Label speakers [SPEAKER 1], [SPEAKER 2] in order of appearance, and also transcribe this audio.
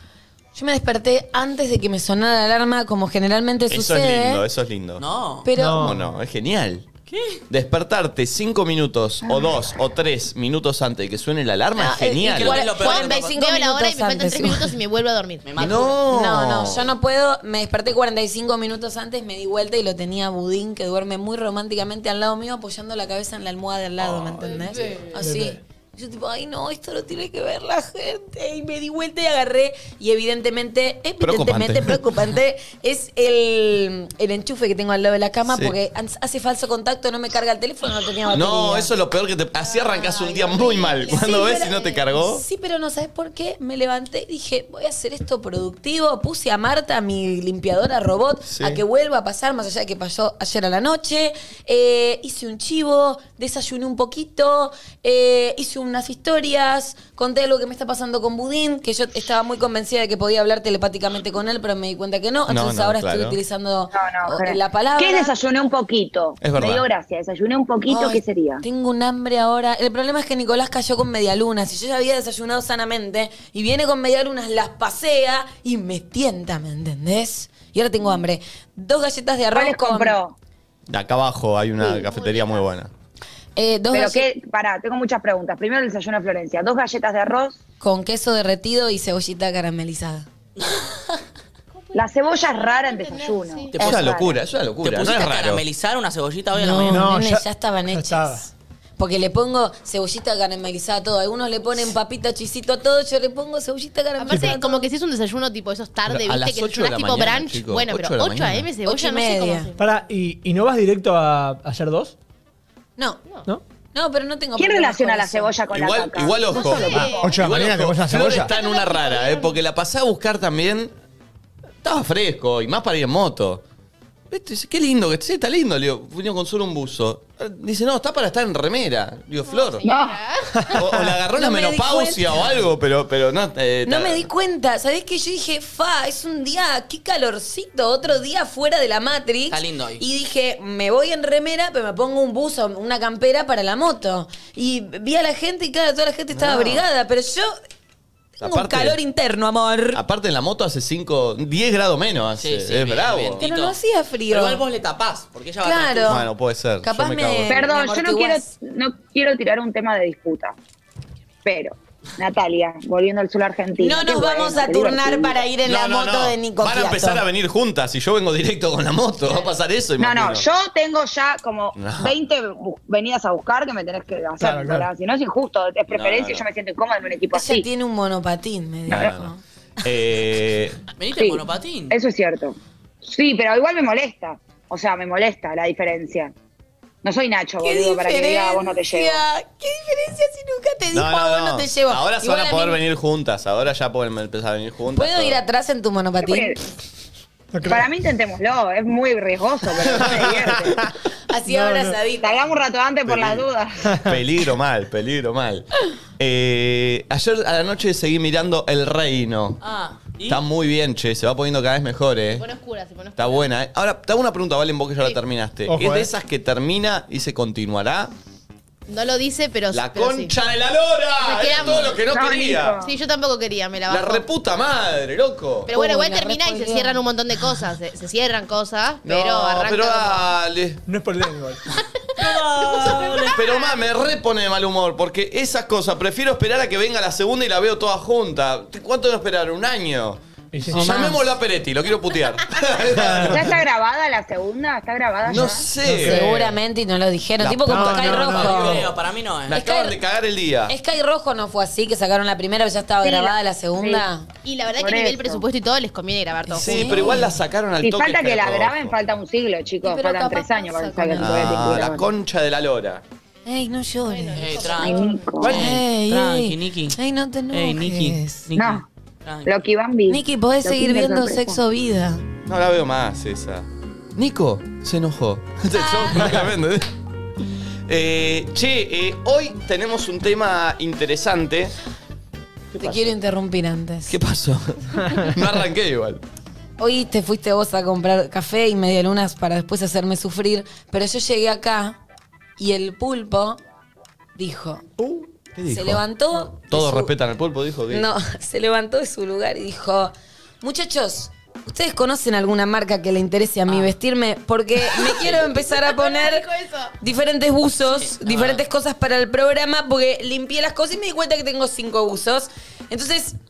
[SPEAKER 1] Yo me desperté antes de que me sonara la alarma, como generalmente
[SPEAKER 2] Eso
[SPEAKER 1] sucede.
[SPEAKER 2] es lindo, eso es lindo.
[SPEAKER 3] No.
[SPEAKER 1] Pero
[SPEAKER 2] ¿Cómo no? Es genial. ¿Qué? Despertarte cinco minutos o dos o tres minutos antes de que suene la alarma
[SPEAKER 1] Ah,
[SPEAKER 2] es
[SPEAKER 1] eh,
[SPEAKER 2] genial.
[SPEAKER 1] que
[SPEAKER 3] Es lo peor.
[SPEAKER 1] 45
[SPEAKER 4] Veo la hora y
[SPEAKER 1] minutos
[SPEAKER 4] me faltan
[SPEAKER 1] antes.
[SPEAKER 4] tres minutos y me vuelvo a dormir.
[SPEAKER 3] Me mato.
[SPEAKER 2] No.
[SPEAKER 1] No, no, yo no puedo. Me desperté 45 minutos antes, me di vuelta y lo tenía a Budín, que duerme muy románticamente al lado mío, apoyando la cabeza en la almohada de al lado, ¿me entendés? Así. Yo tipo, ay no, esto lo tiene que ver la gente. Y me di vuelta y agarré. Y evidentemente, evidentemente
[SPEAKER 2] Preocupante.
[SPEAKER 1] preocupante, es el, el enchufe que tengo al lado de la cama
[SPEAKER 2] Sí.
[SPEAKER 1] porque hace falso contacto, no me carga el teléfono, no tenía batería.
[SPEAKER 2] No, eso es lo peor que te. Así arrancas un día muy mal. Cuando
[SPEAKER 1] Sí,
[SPEAKER 2] ves
[SPEAKER 1] pero-
[SPEAKER 2] y no te cargó.
[SPEAKER 1] Sí, pero no sabes por qué. Me levanté y dije, voy a hacer esto productivo. Puse a Marta, mi limpiadora robot,
[SPEAKER 2] Sí.
[SPEAKER 1] a que vuelva a pasar, más allá de que pasó ayer a la noche. Eh, hice un chivo, desayuné un poquito, eh, hice unas historias, conté algo que me está pasando con Budín, que yo estaba muy convencida de que podía hablar telepáticamente con él, pero me di cuenta que no. Entonces
[SPEAKER 2] no,
[SPEAKER 1] ahora
[SPEAKER 2] claro.
[SPEAKER 1] estoy utilizando
[SPEAKER 5] No, no,
[SPEAKER 1] eh, la palabra.
[SPEAKER 5] ¿Qué desayuné un poquito?
[SPEAKER 2] Es verdad.
[SPEAKER 5] Me dio gracia, desayuné un poquito,
[SPEAKER 1] Ay,
[SPEAKER 5] ¿qué sería?
[SPEAKER 1] Tengo un hambre ahora. El problema es que Nicolás cayó con medialunas y yo ya había desayunado sanamente y viene con medialunas, las pasea y me tienta, ¿me entendés? Y ahora tengo hambre. Dos galletas de arroz
[SPEAKER 5] ¿Cuáles
[SPEAKER 1] con...
[SPEAKER 5] compró?
[SPEAKER 2] Acá abajo hay una cafetería muy buena.
[SPEAKER 1] Eh, dos
[SPEAKER 5] Pero qué, pará, tengo muchas preguntas. Primero el desayuno de Florencia, dos galletas de arroz.
[SPEAKER 1] con queso derretido y cebollita caramelizada.
[SPEAKER 5] La cebolla es rara en desayuno.
[SPEAKER 4] Sí.
[SPEAKER 3] Te
[SPEAKER 2] Es una locura, es una
[SPEAKER 3] ¿Te
[SPEAKER 2] locura. No es
[SPEAKER 3] a
[SPEAKER 2] raro.
[SPEAKER 3] caramelizar una cebollita hoy a la
[SPEAKER 1] No,
[SPEAKER 3] mañana?
[SPEAKER 6] No,
[SPEAKER 1] nene,
[SPEAKER 6] ya-
[SPEAKER 1] ya, estaban
[SPEAKER 6] ya
[SPEAKER 1] hechas.
[SPEAKER 6] estaba.
[SPEAKER 1] Porque le pongo cebollita caramelizada a todo. Algunos le ponen papita chisito a todo. Yo le pongo cebollita caramelizada.
[SPEAKER 4] Aparte,
[SPEAKER 1] a
[SPEAKER 4] como que si es un desayuno tipo esos tarde,
[SPEAKER 2] Pero
[SPEAKER 4] viste,
[SPEAKER 2] las
[SPEAKER 4] que
[SPEAKER 2] 8 de
[SPEAKER 4] desayunás
[SPEAKER 2] la
[SPEAKER 4] tipo
[SPEAKER 2] mañana,
[SPEAKER 4] brunch. bueno,
[SPEAKER 2] 8
[SPEAKER 4] pero
[SPEAKER 2] de la
[SPEAKER 4] 8
[SPEAKER 2] mañana.
[SPEAKER 4] a.m. cebolla, no sé cómo
[SPEAKER 1] media.
[SPEAKER 4] se...
[SPEAKER 6] Para, ¿y, ¿y no vas directo a, a hacer dos?
[SPEAKER 1] No,
[SPEAKER 6] ¿No?
[SPEAKER 1] no, pero no tengo
[SPEAKER 5] ¿Quién
[SPEAKER 1] problemas
[SPEAKER 5] relaciona
[SPEAKER 1] con
[SPEAKER 5] la
[SPEAKER 1] eso.
[SPEAKER 5] cebolla con
[SPEAKER 2] Igual,
[SPEAKER 5] la caca?
[SPEAKER 2] igual ojo.
[SPEAKER 5] solo caca.
[SPEAKER 6] Ocho de la
[SPEAKER 2] Igual,
[SPEAKER 6] mañana te
[SPEAKER 2] ojo,
[SPEAKER 6] una
[SPEAKER 2] Flor
[SPEAKER 6] cebolla.
[SPEAKER 2] está en una rara, ¿eh? Porque la pasé a buscar también. Estaba fresco y más para ir en moto. ¿Viste? Dice, qué lindo que sí, está lindo. Le digo, vino con solo un buzo. Dice, no, está para estar en remera. Digo, Flor.
[SPEAKER 5] No.
[SPEAKER 2] O, o le agarró la
[SPEAKER 1] No me di
[SPEAKER 2] menopausia o algo, pero, pero no. eh,
[SPEAKER 1] No
[SPEAKER 2] ta-
[SPEAKER 1] me di cuenta, ¿sabés qué? Yo dije, fa, es un día, qué calorcito, otro día fuera de la Matrix.
[SPEAKER 3] Está lindo hoy.
[SPEAKER 1] Y dije, me voy en remera, pero me pongo un buzo, una campera para la moto. Y vi a la gente y claro, toda la gente estaba
[SPEAKER 2] No.
[SPEAKER 1] abrigada, pero yo tengo
[SPEAKER 2] Aparte-
[SPEAKER 1] un calor interno, amor.
[SPEAKER 2] Aparte en la moto hace 5, 10 grados menos. Hace,
[SPEAKER 3] Sí, sí,
[SPEAKER 2] es
[SPEAKER 3] bien,
[SPEAKER 2] bravo.
[SPEAKER 3] bien.
[SPEAKER 1] Pero no hacía frío.
[SPEAKER 3] Pero igual vos le tapás, porque ella va
[SPEAKER 1] Claro.
[SPEAKER 3] atrás
[SPEAKER 2] Bueno, puede ser.
[SPEAKER 1] Capaz
[SPEAKER 2] Yo me,
[SPEAKER 1] me-
[SPEAKER 2] cago.
[SPEAKER 5] Perdón,
[SPEAKER 1] Me
[SPEAKER 5] yo no quiero,
[SPEAKER 1] amortiguás.
[SPEAKER 5] no quiero tirar un tema de disputa. Pero, Natalia, volviendo al sur argentino.
[SPEAKER 1] No
[SPEAKER 5] qué
[SPEAKER 1] nos
[SPEAKER 5] bueno,
[SPEAKER 1] vamos a turnar para ir en la
[SPEAKER 2] No, no,
[SPEAKER 1] moto
[SPEAKER 2] no.
[SPEAKER 1] de Nico
[SPEAKER 2] Van a empezar a venir juntas y yo vengo directo con la moto. Va a pasar eso,
[SPEAKER 5] No,
[SPEAKER 2] imagino.
[SPEAKER 5] no, yo tengo ya como
[SPEAKER 2] No.
[SPEAKER 5] 20 bu- venidas a buscar que me tenés que hacer.
[SPEAKER 6] Claro, claro.
[SPEAKER 5] ¿verdad? Si no es injusto, es preferencia,
[SPEAKER 2] No, no.
[SPEAKER 5] yo me siento incómoda en un equipo
[SPEAKER 1] Ella
[SPEAKER 5] así.
[SPEAKER 1] tiene un monopatín, me dijo.
[SPEAKER 2] No, no, no. Eh,
[SPEAKER 3] ¿Veniste
[SPEAKER 5] Sí,
[SPEAKER 3] en monopatín?
[SPEAKER 5] Eso es cierto. Sí, pero igual me molesta. O sea, me molesta la diferencia. No soy Nacho,
[SPEAKER 1] ¿Qué
[SPEAKER 5] boludo, para que diga a vos no te llevo.
[SPEAKER 1] diferencia? ¿Qué diferencia si nunca te dijo
[SPEAKER 2] no,
[SPEAKER 1] a
[SPEAKER 2] no,
[SPEAKER 1] vos
[SPEAKER 2] no.
[SPEAKER 1] no te llevo?
[SPEAKER 2] Ahora se
[SPEAKER 1] Igual
[SPEAKER 2] van a
[SPEAKER 1] a
[SPEAKER 2] poder
[SPEAKER 1] mí-
[SPEAKER 2] venir juntas. Ahora ya pueden empezar a venir juntas.
[SPEAKER 1] ¿Puedo ir atrás en tu monopatín?
[SPEAKER 5] Para mí intentémoslo, es muy riesgoso, pero no me divierte.
[SPEAKER 1] Así
[SPEAKER 6] No, no.
[SPEAKER 1] abrazadita.
[SPEAKER 5] Salgamos un rato antes por las dudas.
[SPEAKER 2] Peligro mal, peligro mal. Eh, ayer a la noche seguí mirando El Reino.
[SPEAKER 3] Ah, ¿y?
[SPEAKER 2] Está muy bien, che. Se va poniendo cada vez mejor, eh.
[SPEAKER 4] Se pone oscura, se pone
[SPEAKER 2] Está
[SPEAKER 4] oscura.
[SPEAKER 2] buena, eh. Ahora, te hago una pregunta, Valen, vos que ya la terminaste.
[SPEAKER 6] Ojo,
[SPEAKER 2] ¿Es de
[SPEAKER 6] eh.
[SPEAKER 2] esas que termina y se continuará?
[SPEAKER 4] No lo dice, pero
[SPEAKER 2] La
[SPEAKER 4] pero sí.
[SPEAKER 2] concha de la lora. Era todo lo que no
[SPEAKER 5] No,
[SPEAKER 2] quería.
[SPEAKER 4] Sí, yo tampoco quería, me la
[SPEAKER 2] La
[SPEAKER 4] bajo.
[SPEAKER 2] reputa madre, loco.
[SPEAKER 4] Pero bueno, igual
[SPEAKER 1] la
[SPEAKER 4] termina y se cierran un montón de cosas. Se, se cierran cosas,
[SPEAKER 2] No,
[SPEAKER 4] pero arranca
[SPEAKER 2] pero
[SPEAKER 4] como-
[SPEAKER 2] dale.
[SPEAKER 6] No es por lengua.
[SPEAKER 2] Pero más, me repone de mal humor, porque esas cosas, prefiero esperar a que venga la segunda y la veo toda junta. ¿Cuánto debo esperar? ¿Un año? Llamémoslo a Peretti, lo quiero putear.
[SPEAKER 5] ¿Ya está grabada la segunda? ¿Está grabada
[SPEAKER 2] no
[SPEAKER 5] ya?
[SPEAKER 2] sé.
[SPEAKER 1] Seguramente y no lo dijeron.
[SPEAKER 2] La
[SPEAKER 1] tipo como Sky
[SPEAKER 6] no, no,
[SPEAKER 1] Rojo.
[SPEAKER 3] No para mí no,
[SPEAKER 2] Me
[SPEAKER 3] ¿eh?
[SPEAKER 2] acaban de cagar el día.
[SPEAKER 1] Sky Rojo no fue así, que sacaron la primera, pero ya estaba
[SPEAKER 5] Sí,
[SPEAKER 1] grabada
[SPEAKER 5] la-
[SPEAKER 1] la segunda.
[SPEAKER 4] Y la verdad
[SPEAKER 5] Por
[SPEAKER 4] que a nivel
[SPEAKER 5] eso.
[SPEAKER 4] presupuesto y todo les conviene grabar todo
[SPEAKER 2] Sí, pero igual la sacaron al
[SPEAKER 5] Si
[SPEAKER 2] toque.
[SPEAKER 5] falta que
[SPEAKER 2] Sky
[SPEAKER 5] la
[SPEAKER 2] Rojo.
[SPEAKER 5] graben, falta un siglo, chicos.
[SPEAKER 1] Sí, pero
[SPEAKER 5] Faltan
[SPEAKER 1] capaz
[SPEAKER 5] tres años para que
[SPEAKER 1] pasa con
[SPEAKER 5] juguete.
[SPEAKER 2] Ah, la concha de la lora.
[SPEAKER 1] Ey, no llores.
[SPEAKER 3] Ey,
[SPEAKER 5] Ay,
[SPEAKER 3] tranqui.
[SPEAKER 5] Nico.
[SPEAKER 1] Ey,
[SPEAKER 3] Tranqui. Niki.
[SPEAKER 1] Ey, no te enojes.
[SPEAKER 3] Ey, Niki. Niki.
[SPEAKER 5] No,
[SPEAKER 3] Tranqui.
[SPEAKER 5] Loki Bambi.
[SPEAKER 1] Niki, podés
[SPEAKER 5] Lo
[SPEAKER 1] seguir
[SPEAKER 5] Kinder
[SPEAKER 1] viendo
[SPEAKER 5] sorpresa.
[SPEAKER 1] Sexo Vida.
[SPEAKER 2] No la veo más esa. Nico se enojó. Se enojó claramente. Eh, che, eh, hoy tenemos un tema interesante.
[SPEAKER 1] Te quiero interrumpir antes.
[SPEAKER 2] ¿Qué pasó? no arranqué igual.
[SPEAKER 1] Hoy te fuiste vos a comprar café y medialunas para después hacerme sufrir, pero yo llegué acá y el pulpo dijo,
[SPEAKER 2] ¿Qué dijo?
[SPEAKER 1] se levantó...
[SPEAKER 2] Todos
[SPEAKER 1] su-
[SPEAKER 2] respetan al pulpo, dijo. ¿qué?
[SPEAKER 1] No, se levantó de su lugar y dijo, muchachos, ¿ustedes conocen alguna marca que le interese a mí vestirme? Porque me quiero empezar a poner diferentes buzos, diferentes cosas para el programa, porque limpié las cosas y me di cuenta que tengo cinco buzos. Entonces,